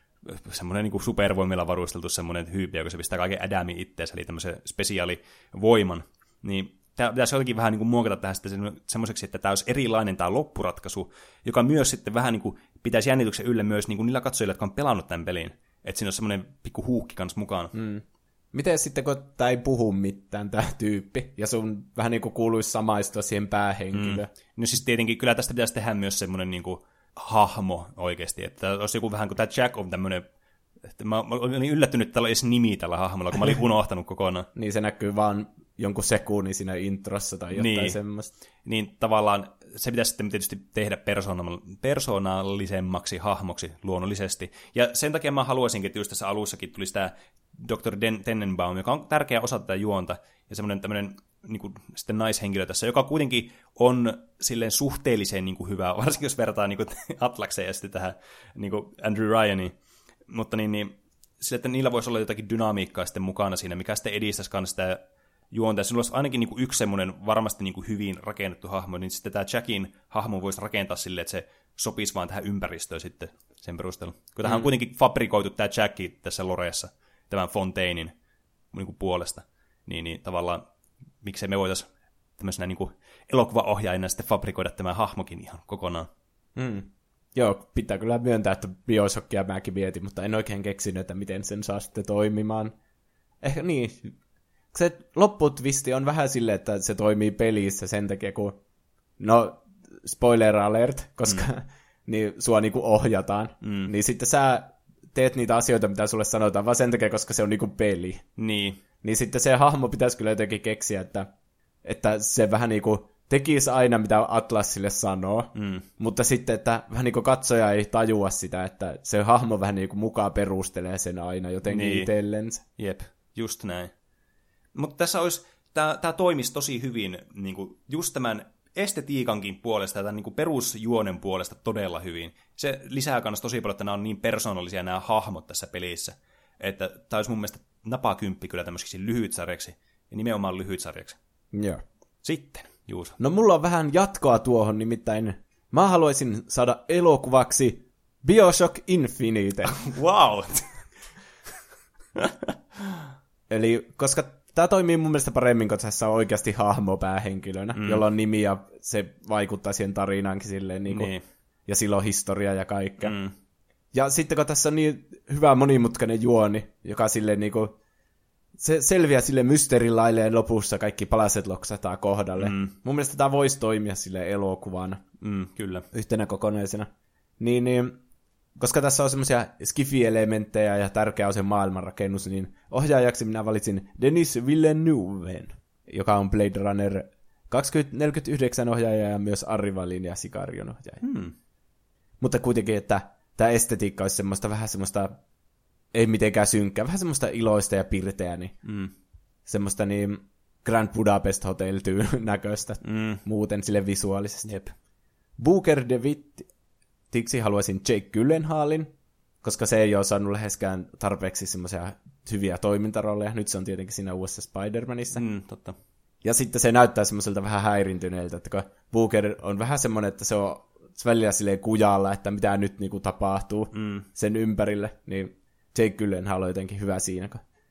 semmoinen niin supervoimilla varusteltu semmoinen tyyppi, joka se pistää kaiken Adamin itteensä, eli tämmöisen spesiaalivoiman. Niin tämä pitäisi jotenkin vähän niin kuin muokata tähän sitten semmoiseksi, että tämä olisi erilainen tämä loppuratkaisu, joka myös sitten vähän niin kuin pitäisi jännityksen ylle myös niin kuin niillä katsojilla, jotka on pelannut tämän pelin. Että siinä on semmoinen pikku huukki kanssa mukana. Mm. Miten sitten, kun tämä ei puhu mitään, tämä tyyppi, ja sun vähän niin kuin kuuluisi samaistua siihen päähenkilöön? Mm. No siis tietenkin kyllä tästä pitäisi tehdä myös semmoinen niin kuin hahmo oikeasti, että olisi joku vähän kuin tämä Jack on tämmöinen että mä olin yllättynyt, että tällä olisi nimi tällä hahmolla, kun mä olin unohtanut kokonaan. niin se näkyy vaan jonkun sekunnin siinä introssa tai jotain niin. semmoista. Niin tavallaan se pitäisi sitten tietysti tehdä persoonallisemmaksi hahmoksi luonnollisesti. Ja sen takia mä haluaisinkin, että just tässä alussakin tulisi tämä Dr. Den- Tenenbaum, joka on tärkeä osa tätä juonta, ja semmoinen tämmöinen niin kuin, sitten naishenkilö tässä, joka kuitenkin on silleen suhteellisen niin kuin hyvä, varsinkin jos vertaa niin kuin Atlakseen ja sitten tähän niin kuin Andrew Ryaniin. Mutta niin, niin sille, että niillä voisi olla jotakin dynamiikkaa sitten mukana siinä, mikä sitten edistäisi myös sitä juonta. Ja olisi ainakin niin kuin yksi semmoinen varmasti niin kuin hyvin rakennettu hahmo, niin sitten tämä Jackin hahmo voisi rakentaa silleen, että se sopisi vaan tähän ympäristöön sitten sen perusteella. Kun tähän mm. on kuitenkin fabrikoitu tämä Jacki tässä Loreessa, tämän Fontainin niin kuin puolesta, niin, niin tavallaan miksei me voitaisiin tämmöisenä niin elokuvaohjaajana sitten fabrikoida tämä hahmokin ihan kokonaan. Mm. Joo, pitää kyllä myöntää, että Bioshockia mäkin mietin, mutta en oikein keksinyt, että miten sen saa sitten toimimaan. Ehkä niin, se lopputvisti on vähän silleen, että se toimii pelissä sen takia, kun, no, spoiler alert, koska mm. niin sua niinku ohjataan, mm. niin sitten sä teet niitä asioita, mitä sulle sanotaan, vaan sen takia, koska se on niinku peli. Niin. Niin sitten se hahmo pitäisi kyllä jotenkin keksiä, että, että se vähän niinku tekisi aina, mitä Atlas sille sanoo, mm. mutta sitten, että vähän niin kuin katsoja ei tajua sitä, että se hahmo vähän niin kuin mukaan perustelee sen aina jotenkin niin. itsellensä. Jep, just näin. Mutta tässä olisi, tämä, tämä toimisi tosi hyvin niin kuin just tämän estetiikankin puolesta ja tämän niin kuin perusjuonen puolesta todella hyvin. Se lisää myös tosi paljon, että nämä on niin persoonallisia nämä hahmot tässä pelissä, että tämä olisi mun mielestä napakymppi kyllä tämmöiseksi lyhytsarjaksi, ja nimenomaan lyhytsarjaksi. Joo. Sitten, Juuso. No mulla on vähän jatkoa tuohon, nimittäin mä haluaisin saada elokuvaksi Bioshock Infinite. wow! Eli koska tämä toimii mun mielestä paremmin, kun tässä on oikeasti hahmo päähenkilönä, mm. jolla on nimi ja se vaikuttaa siihen tarinaankin silleen, niin kuin, niin. ja sillä on historia ja kaikkea. Mm. Ja sitten kun tässä on niin hyvä monimutkainen juoni, joka silleen niin kuin, se selviää sille mysteerilailleen lopussa, kaikki palaset loksataan kohdalle. Mm. Mun mielestä tämä voisi toimia sille elokuvana. Mm, kyllä. Yhtenä kokonaisena. Niin, niin koska tässä on semmoisia skifi-elementtejä ja tärkeä on se maailmanrakennus, niin ohjaajaksi minä valitsin Denis Villeneuven, joka on Blade Runner 2049 ohjaaja ja myös Arrivalin ja Sicarion ohjaaja. Hmm. Mutta kuitenkin, että tämä estetiikka olisi semmoista vähän semmoista, ei mitenkään synkkää, vähän semmoista iloista ja pirteää, niin hmm. semmoista niin Grand Budapest Hotel näköistä hmm. muuten sille visuaalisesti. Jep. Booker DeWitt Tiksi haluaisin Jake Gyllenhaalin, koska se ei ole saanut läheskään tarpeeksi semmoisia hyviä toimintarolleja. Nyt se on tietenkin siinä uudessa Spider-Manissa. Mm, totta. Ja sitten se näyttää semmoiselta vähän häirintyneeltä, että kun Booker on vähän semmoinen, että se on välillä silleen kujalla, että mitä nyt niinku tapahtuu mm. sen ympärille, niin Jake Gyllenhaal on jotenkin hyvä siinä.